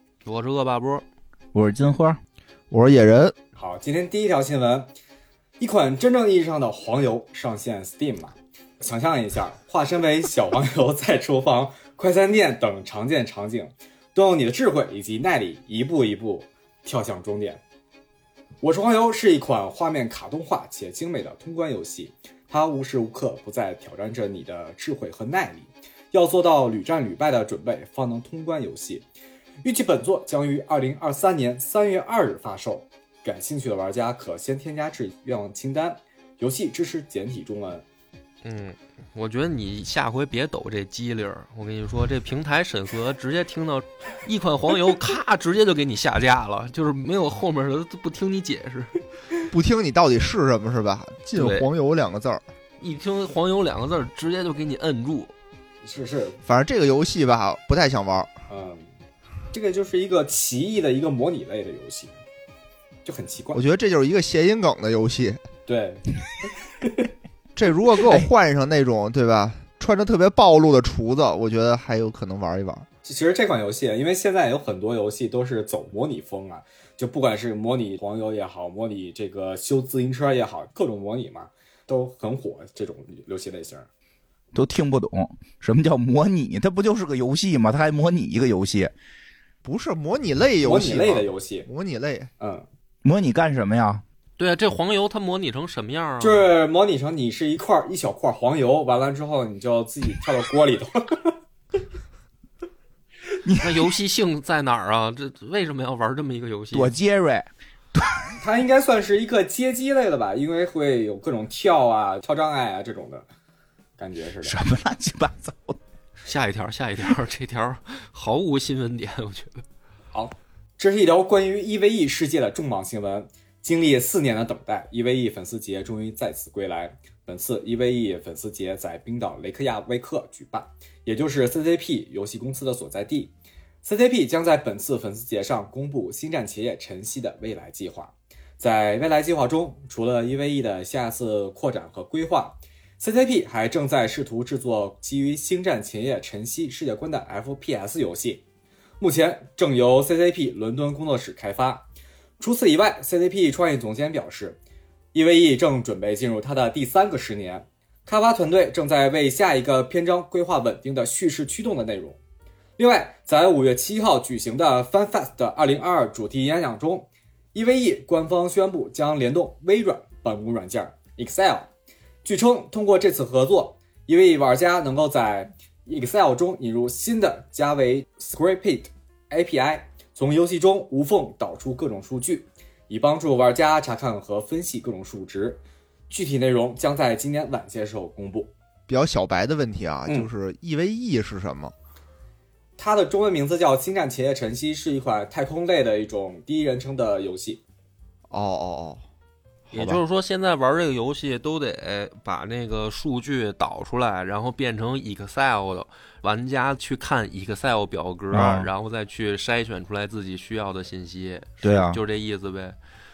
我是恶霸波，我是金花，我是野人，好，今天第一条新闻，一款真正意义上的黄油上线 Steam 了。想象一下，化身为小黄油在厨房、快餐店等常见场景，动用你的智慧以及耐力，一步一步跳向终点。我是黄油是一款画面卡通化且精美的通关游戏，它无时无刻不在挑战着你的智慧和耐力。要做到屡战屡败的准备，方能通关游戏。预计本作将于二零二三年三月二日发售，感兴趣的玩家可先添加至愿望清单。游戏支持简体中文。嗯，我觉得你下回别抖这机灵儿，我跟你说，这平台审核直接听到一款黄油，咔，直接就给你下架了，就是没有后面的不听你解释，不听你到底是什么是吧？进对黄油两个字儿，一听黄油两个字儿，直接就给你摁住。是是，反正这个游戏吧不太想玩儿。嗯，这个就是一个奇异的一个模拟类的游戏，就很奇怪我。觉得这就是一个谐音梗的游戏。对，这如果给我换上那种对吧，穿着特别暴露的厨子，我觉得还有可能玩一玩。其实这款游戏，因为现在有很多游戏都是走模拟风啊，就不管是模拟黄油也好，模拟这个修自行车也好，各种模拟嘛，都很火这种游戏类型。都听不懂什么叫模拟，它不就是个游戏吗？它还模拟一个游戏，不是模拟类游模拟戏，类的，游戏，模拟类。嗯，模拟干什么呀？对啊，这黄油它模拟成什么样啊？就是模拟成你是一块一小块黄油，完了之后你就自己跳到锅里头。那游戏性在哪儿啊？这为什么要玩这么一个游戏？躲杰瑞，它应该算是一个街机类的吧，因为会有各种跳啊、跳障碍啊这种的感觉似什的。么乱七八糟的？下一条，下一条，这条毫无新闻点，我觉得。这是一条关于 EVE 世界的重磅新闻。经历四年的等待，EVE 粉丝节终于再次归来。本次 EVE 粉丝节在冰岛雷克雅未克举办，也就是 CCP 游戏公司的所在地。CCP 将在本次粉丝节上公布星战企业晨曦的未来计划。在未来计划中，除了 EVE 的下次扩展和规划，CCP 还正在试图制作基于《星战前夜晨曦》世界观的 FPS 游戏，目前正由 CCP 伦敦工作室开发。除此以外，CCP 创意总监表示，EVE 正准备进入它的第三个十年，开发团队正在为下一个篇章规划稳定的叙事驱动的内容。另外，在五月七号举行的 FanFest 2022主题演讲中，EVE 官方宣布将联动微软办公软件 Excel。据称，通过这次合作，EVE 玩家能够在 Excel 中引入新的加为 Script API，从游戏中无缝导出各种数据，以帮助玩家查看和分析各种数值。具体内容将在今年晚些时候公布。比较小白的问题啊，嗯就是 EVE 是什么？它的中文名字叫《星战前夜晨曦》，是一款太空类的一种第一人称的游戏。哦哦哦，也就是说，现在玩这个游戏都得把那个数据导出来，然后变成 Excel 的，玩家去看 Excel 表格，啊然后再去筛选出来自己需要的信息。对啊就是这意思呗。